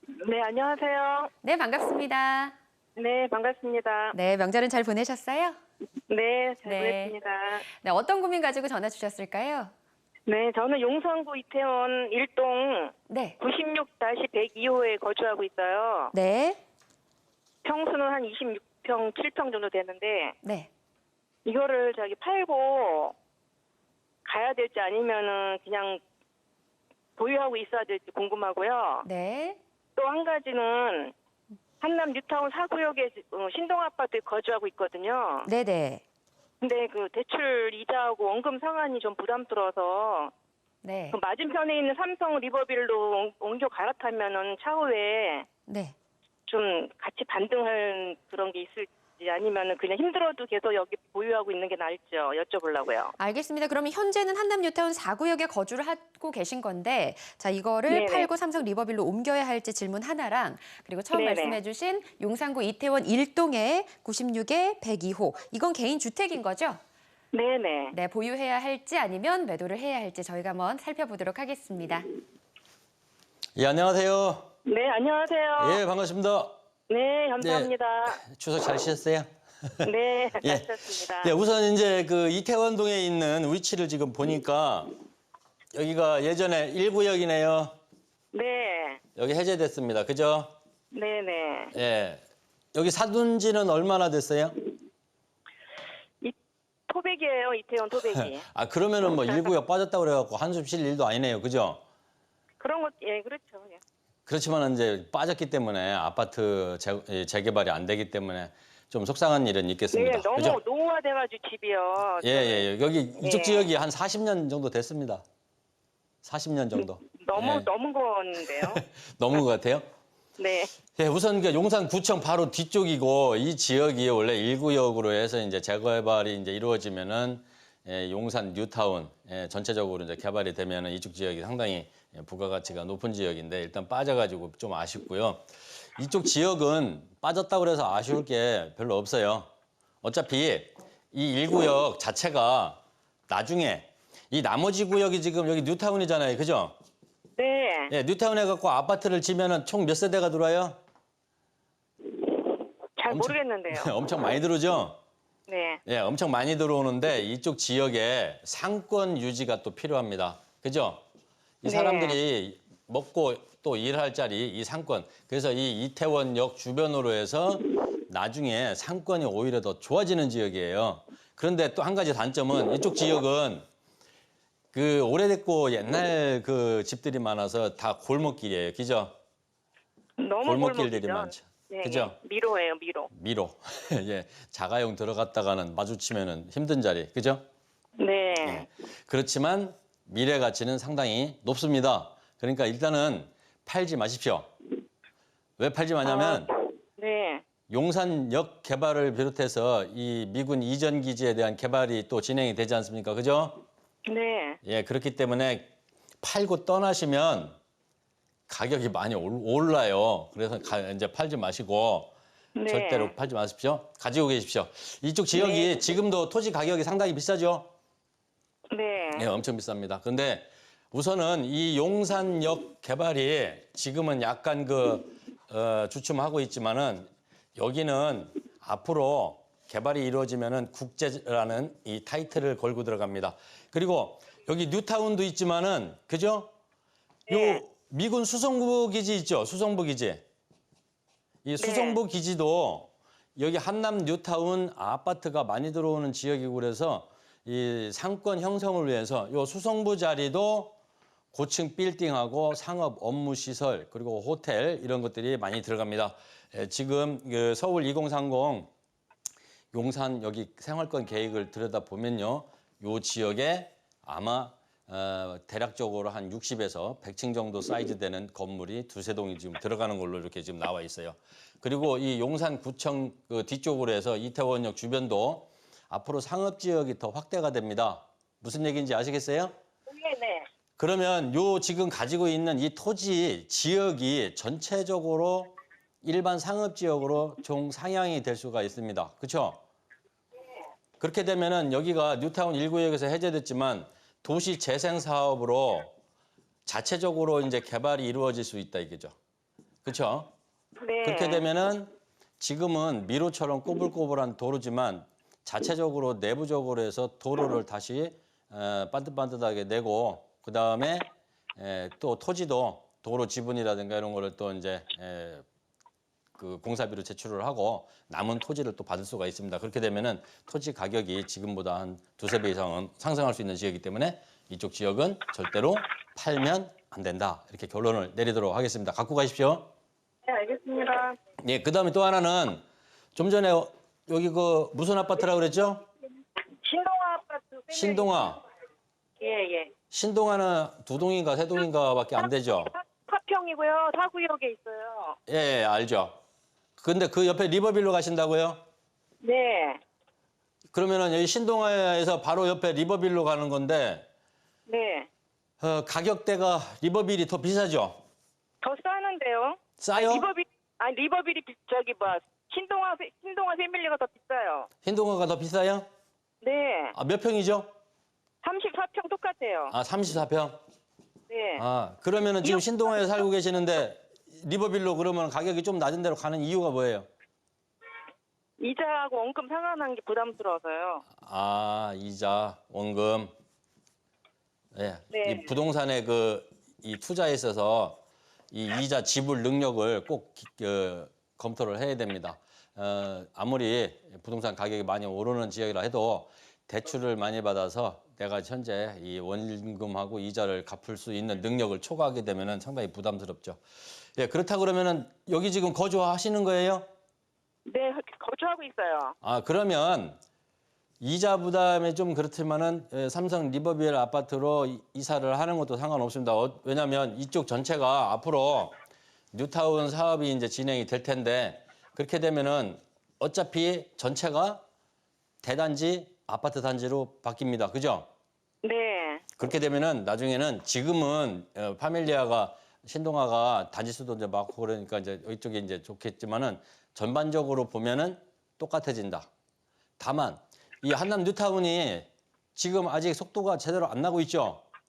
네, 안녕하세요. 네, 반갑습니다. 네, 반갑습니다. 네, 명절은 잘 보내셨어요? 네, 잘 네. 보냈습니다. 네, 어떤 고민 가지고 전화 주셨을까요? 네, 저는 용산구 이태원 1동 네. 96-102호에 거주하고 있어요. 네. 평수는 한 26평, 7평 정도 되는데 네. 이거를 저기 팔고 가야 될지 아니면은 그냥 보유하고 있어야 될지 궁금하고요. 네. 또 한 가지는 한남 뉴타운 4구역에 어, 신동 아파트에 거주하고 있거든요. 네, 네. 근데 그 대출 이자하고 원금 상환이 좀 부담스러워서 네. 그 맞은편에 있는 삼성 리버빌로 옮- 옮겨 갈아타면은 차후에 네. 좀 같이 반등할 그런 게 있을지 아니면은 그냥 힘들어도 계속 여기 보유하고 있는 게 나을지요 여쭤보려고요. 알겠습니다. 그러면 현재는 한남 뉴타운 4구역에 거주를 하고 계신 건데 자, 이거를 네네. 팔고 삼성 리버빌로 옮겨야 할지 질문 하나랑 그리고 처음 네네. 말씀해 주신 용산구 이태원 1동에 96에 102호. 이건 개인 주택인 거죠? 네네. 네, 보유해야 할지 아니면 매도를 해야 할지 저희가 한번 살펴보도록 하겠습니다. 예, 안녕하세요. 네 안녕하세요. 예, 반갑습니다. 네 감사합니다. 추석 잘 쉬셨어요? 네 예. 잘하셨습니다. 예, 우선 이제 그 이태원동에 있는 위치를 지금 보니까 여기가 예전에 1구역이네요. 네 여기 해제됐습니다. 그죠? 네네. 예. 여기 사둔 지는 얼마나 됐어요? 이 토백이에요 이태원 토백이. 아, 그러면은 뭐 1구역 빠졌다고 그래갖고 한숨 쉴 일도 아니네요. 그죠? 그런 것 예 그렇죠. 예. 그렇지만 이제 빠졌기 때문에 아파트 재, 예, 재개발이 안 되기 때문에 좀 속상한 일은 있겠습니다. 네 너무 그죠? 노후화돼가지고 집이요. 예, 예, 예. 여기 이쪽 예. 지역이 한 40년 정도 됐습니다. 40년 정도. 너무 예. 넘은 건데요. 넘은 것 같아요. 네. 예, 우선 그 용산구청 바로 뒤쪽이고 이 지역이 원래 1구역으로 해서 이제 재개발이 이제 이루어지면은 예, 용산 뉴타운 예, 전체적으로 이제 개발이 되면은 이쪽 지역이 상당히 예, 부가가치가 높은 지역인데 일단 빠져가지고 좀 아쉽고요. 이쪽 지역은 빠졌다고 해서 아쉬울 게 별로 없어요. 어차피 이 1구역 자체가 나중에 이 나머지 구역이 지금 여기 뉴타운이잖아요. 그죠? 네. 예, 뉴타운에 갖고 아파트를 지면은 총 몇 세대가 들어와요? 잘 엄청- 모르겠는데요. 엄청 많이 들어오죠? 네. 예, 엄청 많이 들어오는데 이쪽 지역에 상권 유지가 또 필요합니다. 그죠? 이 네. 사람들이 먹고 또 일할 자리, 이 상권. 그래서 이 이태원역 주변으로 해서 나중에 상권이 오히려 더 좋아지는 지역이에요. 그런데 또 한 가지 단점은 이쪽 지역은 그 오래됐고 옛날 그 집들이 많아서 다 골목길이에요. 그죠? 너무 골목길들이 골목이죠. 많죠. 네, 그죠? 네. 미로예요, 미로. 미로. 예. 자가용 들어갔다가는 마주치면은 힘든 자리. 그죠? 네. 예. 그렇지만 미래 가치는 상당히 높습니다. 그러니까 일단은 팔지 마십시오. 왜 팔지 마냐면 네. 용산역 개발을 비롯해서 이 미군 이전 기지에 대한 개발이 또 진행이 되지 않습니까? 그죠? 네. 예, 그렇기 때문에 팔고 떠나시면 가격이 많이 올- 올라요. 그래서 가- 이제 팔지 마시고 네. 절대로 팔지 마십시오. 가지고 계십시오. 이쪽 지역이 네. 지금도 토지 가격이 상당히 비싸죠? 네. 예, 엄청 비쌉니다. 근데 우선은 이 용산역 개발이 지금은 약간 그 어, 주춤하고 있지만은 여기는 앞으로 개발이 이루어지면은 국제라는 이 타이틀을 걸고 들어갑니다. 그리고 여기 뉴타운도 있지만은 그죠? 요 네. 미군 수송부 기지 있죠? 수송부 기지. 이 수송부 기지도 여기 한남 뉴타운 아파트가 많이 들어오는 지역이고 그래서 이 상권 형성을 위해서 요 수송부 자리도 고층 빌딩하고 상업 업무 시설 그리고 호텔 이런 것들이 많이 들어갑니다. 예, 지금 그 서울 2030 용산 여기 생활권 계획을 들여다 보면요. 요 지역에 아마 어, 대략적으로 한 60에서 100층 정도 사이즈 되는 건물이 두세 동이 지금 들어가는 걸로 이렇게 지금 나와 있어요. 그리고 이 용산구청 그 뒤쪽으로 해서 이태원역 주변도 앞으로 상업 지역이 더 확대가 됩니다. 무슨 얘기인지 아시겠어요? 네, 네. 그러면 요 지금 가지고 있는 이 토지 지역이 전체적으로 일반 상업 지역으로 종 상향이 될 수가 있습니다. 그렇죠? 그렇게 되면은 여기가 뉴타운 1구역에서 해제됐지만 도시 재생 사업으로 자체적으로 이제 개발이 이루어질 수 있다 이거죠. 그렇죠? 네. 그렇게 되면은 지금은 미로처럼 꼬불꼬불한 도로지만 자체적으로 내부적으로 해서 도로를 다시 어, 반듯반듯하게 내고 그 다음에 또 토지도 도로 지분이라든가 이런 거를 또 이제 에, 그 공사비로 제출을 하고 남은 토지를 또 받을 수가 있습니다. 그렇게 되면은 토지 가격이 지금보다 한 두세 배 이상은 상승할 수 있는 지역이기 때문에 이쪽 지역은 절대로 팔면 안 된다. 이렇게 결론을 내리도록 하겠습니다. 갖고 가십시오. 네, 알겠습니다. 예, 그 다음에 또 하나는 좀 전에 여기 그 무슨 아파트라고 그랬죠? 신동아 아파트. 신동아. 예, 예. 신동아는 두 동인가 세 동인가밖에 안 되죠. 사- 사평이고요. 사구역에 있어요. 예, 예, 알죠. 근데 그 옆에 리버빌로 가신다고요? 네. 그러면은 여기 신동아에서 바로 옆에 리버빌로 가는 건데 네. 어, 가격대가 리버빌이 더 비싸죠? 더 싸는데요. 싸요? 리버빌 아니 리버빌이 비- 저기 뭐 신동아 세- 신동아 세밀리가 더 비싸요. 신동아가 더 비싸요? 네. 아, 몇 평이죠? 34평 똑같아요. 아, 34평. 네. 아, 그러면은 지금 신동아에 살고 계시는데 리버빌로 그러면 가격이 좀 낮은 데로 가는 이유가 뭐예요? 이자하고 원금 상환한 게 부담스러워서요. 아, 이자, 원금. 예. 네. 이 부동산의 그 이 투자에 있어서 이 이자 지불 능력을 꼭 기- 그, 검토를 해야 됩니다. 어, 아무리 부동산 가격이 많이 오르는 지역이라 해도 대출을 많이 받아서 내가 현재 이 원금하고 이자를 갚을 수 있는 능력을 초과하게 되면은 상당히 부담스럽죠. 예, 그렇다 그러면은 여기 지금 거주하시는 거예요? 네, 거주하고 있어요. 아 그러면 이자 부담이 좀 그렇지만은 예, 삼성 리버비엘 아파트로 이- 이사를 하는 것도 상관없습니다. 어, 왜냐하면 이쪽 전체가 앞으로 뉴타운 사업이 이제 진행이 될 텐데 그렇게 되면은 어차피 전체가 대단지 아파트 단지로 바뀝니다. 그죠? 네. 그렇게 되면은 나중에는 지금은 어, 파밀리아가 신동아가 단지 수도 이제 많고 그러니까 이제 이쪽이 이제 좋겠지만은 전반적으로 보면은 똑같아진다. 다만 이 한남 뉴타운이 지금 아직 속도가 제대로 안 나고 있죠.